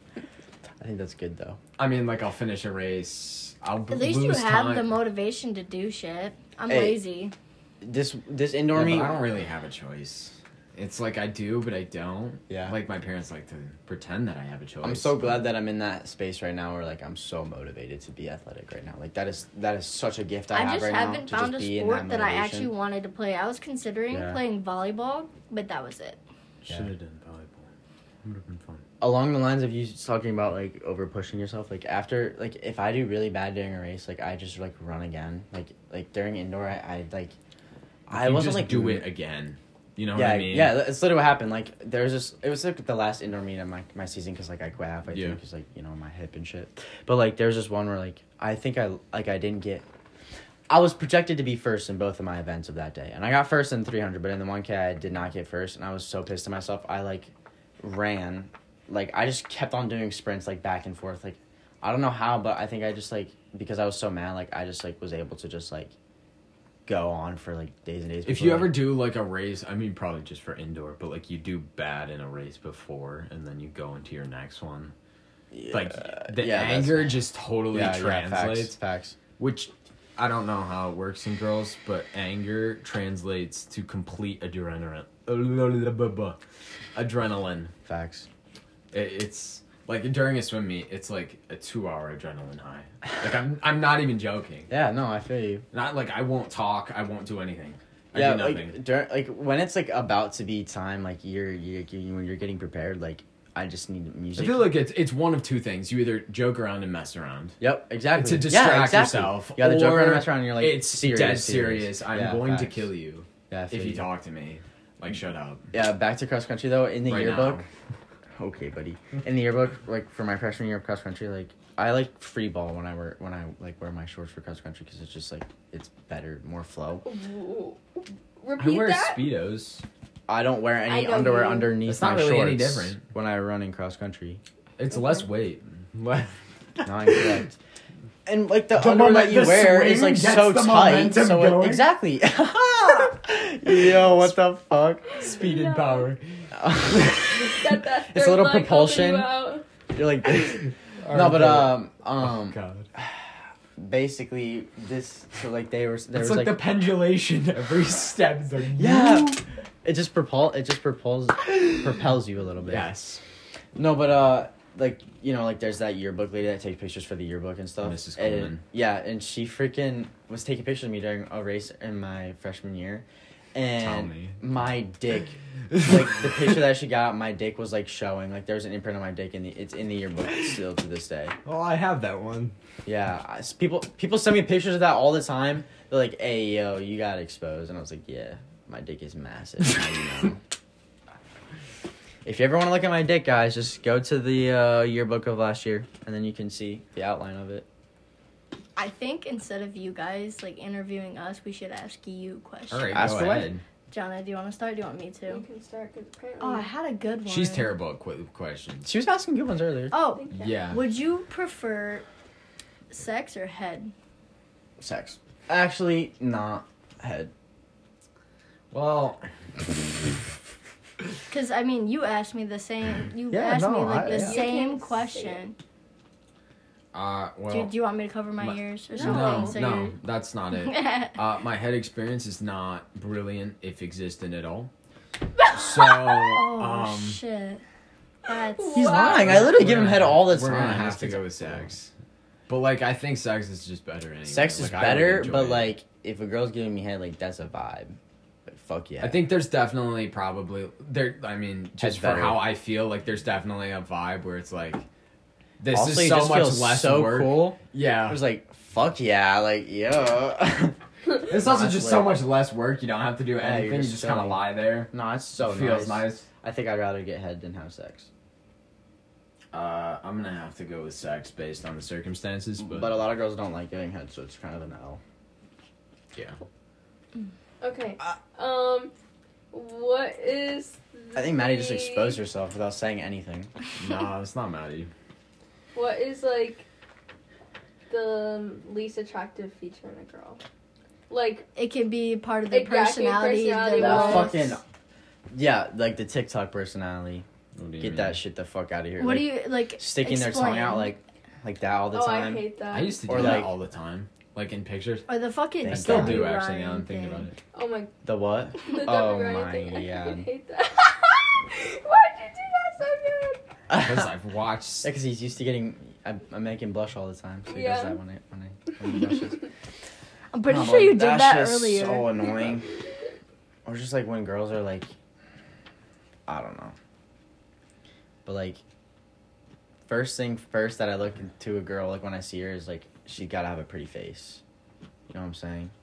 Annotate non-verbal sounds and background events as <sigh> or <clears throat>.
I think that's good though. I mean, like I'll finish a race. I'll b- At least you lose have time. the motivation to do shit. I'm Hey. lazy. This this indoor Yeah, meet. but I don't really have a choice. It's like I do, but I don't. Yeah. Like my parents like to pretend that I have a choice. I'm so glad that I'm in that space right now where like I'm so motivated to be athletic right now. Like that is that is such a gift I, I have just right now. haven't to found a just be in sport that, I motivation. actually wanted to play. I was considering Yeah. playing volleyball, but that was it. Shoulda have done volleyball. Would have been fun. along the lines of you talking about like over pushing yourself like after like if i do really bad during a race like i just like run again like like during indoor i, I like i you wasn't just like do it again. You know yeah what I mean? yeah it's literally what happened like there's this it was like the last indoor meet of my, my season because like i quit halfway through Yeah. 'cause because like you know my hip and shit but like there's this one where like i think i like i didn't get i was projected to be first in both of my events of that day and i got first in 300 but in the 1k i did not get first and i was so pissed at myself i like ran like i just kept on doing sprints like back and forth like I don't know how, but I think I just like because I was so mad, like I just like was able to just like go on for like days and days. If before, you like- ever do like a race, I mean probably just for indoor, but like you do bad in a race before and then you go into your next one. Like the yeah, that's- anger just totally yeah, yeah, translates. facts, facts. Which I don't know how it works in girls, but anger translates to complete adrenaline. Adrenaline. Facts. It, it's like during a swim meet, it's like a two-hour adrenaline high. Like I'm, I'm not even joking. Yeah, no, I feel you. Not like I won't talk. I won't do anything. I yeah, do nothing. like during, like when it's like about to be time, like you're you you- when you're getting prepared, like I just need I music. feel like it's it's one of two things. You either joke around and mess around yep, exactly. to distract yeah, exactly. yourself. Yeah, the joke or around mess around, and you're like it's serious, dead serious. I'm Yeah, going to facts. kill you Yeah, I feel if you talk to me. Like shut up. Yeah, back to cross country though. In the Right yearbook, now. okay, <laughs> buddy. In the yearbook, like for my freshman year of cross country, like I like free ball when I wear when I like wear my shorts for cross country because it's just like it's better, more flow. W- I Repeat wear that. speedos. I don't wear I any know underwear you. underneath It's not my really shorts any different. when I run in cross country. It's less weight. <laughs> Not Not <laughs> correct. And like the, The underwear moment that you the wear is swing like gets so the tight, momentum so it, going. exactly. <laughs> Yo, what the <laughs> fuck? Speed No. and <laughs> power. That, that <laughs> It's a third little leg helping propulsion. you out. You're like <laughs> this. no, Alright, but um um Oh, God. basically this so like they were there It's was like, the pendulation <laughs> every step. It's like, Yeah. It just propel it just propels propels you a little bit. Yes. No, but uh like you know, like there's that yearbook lady that takes pictures for the yearbook and stuff. And- Mrs. Coleman. yeah, and she freaking was taking pictures of me during a race in my freshman year. And Tell me. my dick like the picture <laughs> that she got, my dick was like showing. Like there was an imprint of my dick in the it's in the yearbook still to this day. Oh, I have that one. Yeah, I s people people send me pictures of that all the time. They're like, "Hey, yo, you got exposed," and I was like, "Yeah, my dick is massive." now you know. If you ever want to look at my dick, guys, just go to the uh, yearbook of last year, and then you can see the outline of it. I think instead of you guys like interviewing us, we should ask you questions. All right, Ask go away. ahead. Jonna, do you want to start? Do you want me to? You can start 'cause apparently. Oh, I had a good one. She's terrible at qu- questions. She was asking good ones earlier. I Oh, think that- Yeah. would you prefer sex or head? Sex. Actually, not head. Well, Because I mean, you asked me <clears throat> the same. You Yeah, asked me no, like I- the yeah. You same can say question. uh, well, do, do you want me to cover my, my- ears or something? no, so no, you're- that's not <laughs> it. Uh, my head experience is not brilliant, if existent at <laughs> all. So, <laughs> oh um, shit! That's <laughs> He's Wow. lying. I literally give him we're head gonna- all the We're time. gonna have to go with sex. But like, I think sex is just better. Anyway. Sex is Like, I would better, enjoy but it. like if a girl's giving me head, like that's a vibe. Like, fuck yeah. I think there's definitely probably there. I mean, just Head's for better. how I feel, like there's definitely a vibe where it's like, this also is you so just much feel less so work. cool. I Yeah, was like, fuck yeah, like yeah. <laughs> it's also just so much Honestly. less work. You don't have to do Yeah, you're anything. you just just kind of chilling. lie there. no, it's so feels nice. nice. I think I'd rather get head than have sex. Uh, I'm gonna have to go with sex based on the circumstances, but, But, a lot of girls don't like getting head, so it's kind of an L. yeah, <laughs> Okay. Um, what is? Uh, I think Maddie just the- exposed herself without saying anything. no, it's not Maddie. What is like the least attractive feature in a girl? Like it could be part of the Exactly, personality. personality the That was- looks. fucking yeah, like the TikTok personality. What do you Get mean? that shit the fuck out of here. What like, do you like? sticking their explain. tongue out like like that all the oh, time? I hate that. I used to do Or that like- all the time, like in pictures. Or the fucking. They I Thank still God. do Debbie actually. Now Ryan I'm thinking thing. about it. oh my. <laughs> the <laughs> what? The Debbie Oh Ryan my thing. I God. fucking hate that. <laughs> Why'd you do that so good? <laughs> Because I've watched. Because he's used to getting, I, I make him blush all the time, so he Yeah. does that when I when I, when he blushes. <laughs> I'm pretty No, sure but you did that that shit's earlier. So annoying. or just like when girls are like, I don't know. But like, first thing first that I look into a girl like when I see her is like she gotta have a pretty face. You know what I'm saying?